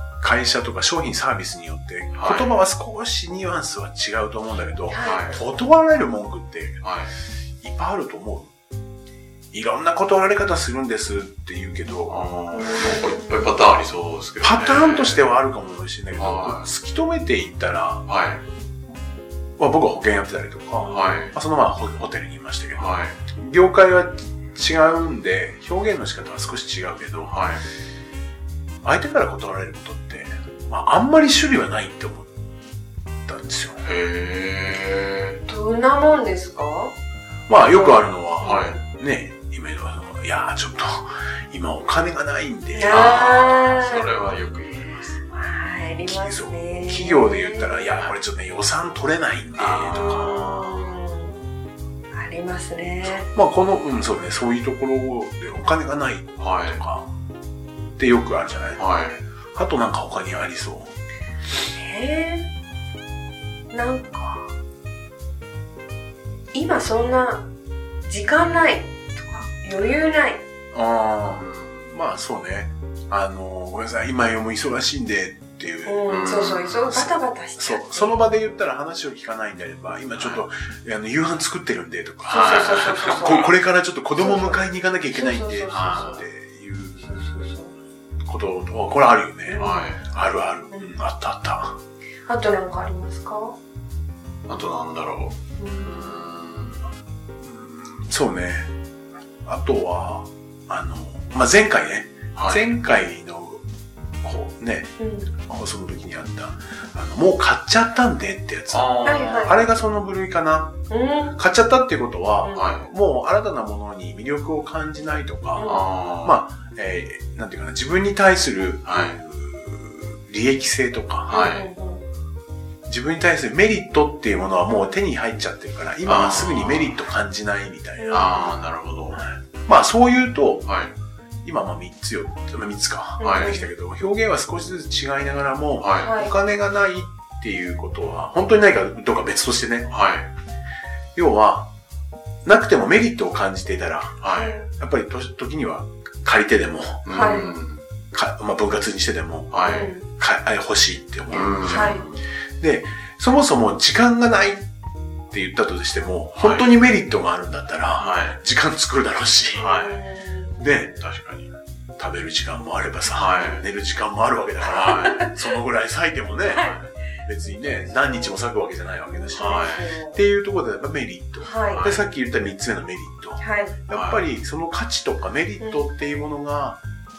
会社とか商品サービスによって、言はい葉は少しニュアンスは違うと思うんだけど、は断られる文句ってはい。いっぱいあると思ういろんな断られ方するんですって言うけど、ああ、いっぱいパターンありそうですけど、ね。パターンとしてはあるかもしれないけど、はい突き止めていったら、はい。まあ、僕は保険やってたりとか、まはい。あ、そのままホホテルにいましたけど、はい。業界は違うんで、表現の仕方は少し違うけど、はい。相手から断られることって、まあ、あんまり種類はないって思ったんですよ。へえ。どんなもんですかまあ、よくあるのは、はい。ね、今言うのはそのいやー、ちょっと、今お金がないんで、あーそれはよく言います。入りますそうね企業で言ったら、いや、これちょっとね、予算取れないんで、とか。うんありますねまあ、この、うん、そうね、そういうところでお金がないとはい。か、ってよくあるじゃないはい。あとなんか他にありそう。えー、なんか今そんな時間ないとか余裕ないああ。まあ、そうね。あの、ごめんなさい、今読む忙しいんで、っていう。うん、うんそうそうそうバタバタしちそゃううそその場で言ったら話を聞かないんであれば今ちょっと、あの夕飯作ってるんでとか、はうそうそうそうここれからちょっと子供迎えに行かなきゃいけないんでそうそうそうそうあーっていそうそうそううこととこれあるよねはい。あるある、うん、あったあったあとなんかありますかあとなんだろう。ううーんん。うんそうね。あとは、あの、まあ、前回ね、はい。前回の、ほね、うん。放送の時にあった、あの、もう買っちゃったんでってやつ。ああーはいはいれがその部類かな。うん。買っちゃったっていうことは、はい。もう新たなものに魅力を感じないとか、あまあ、えーなんていうかな、自分に対する、はいうー利益性とか、はい自分に対するメリットっていうものはもう手に入っちゃってるから、今はすぐにメリット感じないみたいあな。ああ、なるほど。まあそう言うと、はい。今まあ3つよ、3つか、はい出てきたけど、表現は少しずつ違いながらも、ははいお金がないっていうことは、本当にないかどうか別としてい。ね、はい。要は、なくてもメリットを感じていたら、はい。やっぱりと時には借りてでも、うんはいかまあ、分割にしてでも、はうい。んかあれ欲しいって思う。うんはいで、そもそも時間がないって言ったとしても、本当にメリットがあるんだったら、は時間作るだろうしい。、はで、い。確かに。食べる時間もあればさ、はい寝る時間もあるわけだかはら、そのぐらい割いてもね、別にね、何日も割くわけじゃないわけだし、はっていうところでやっぱメリット。はい。で、さっき言った3つ目のメリット。はい。やっぱりその価値とかメリットっていうものが、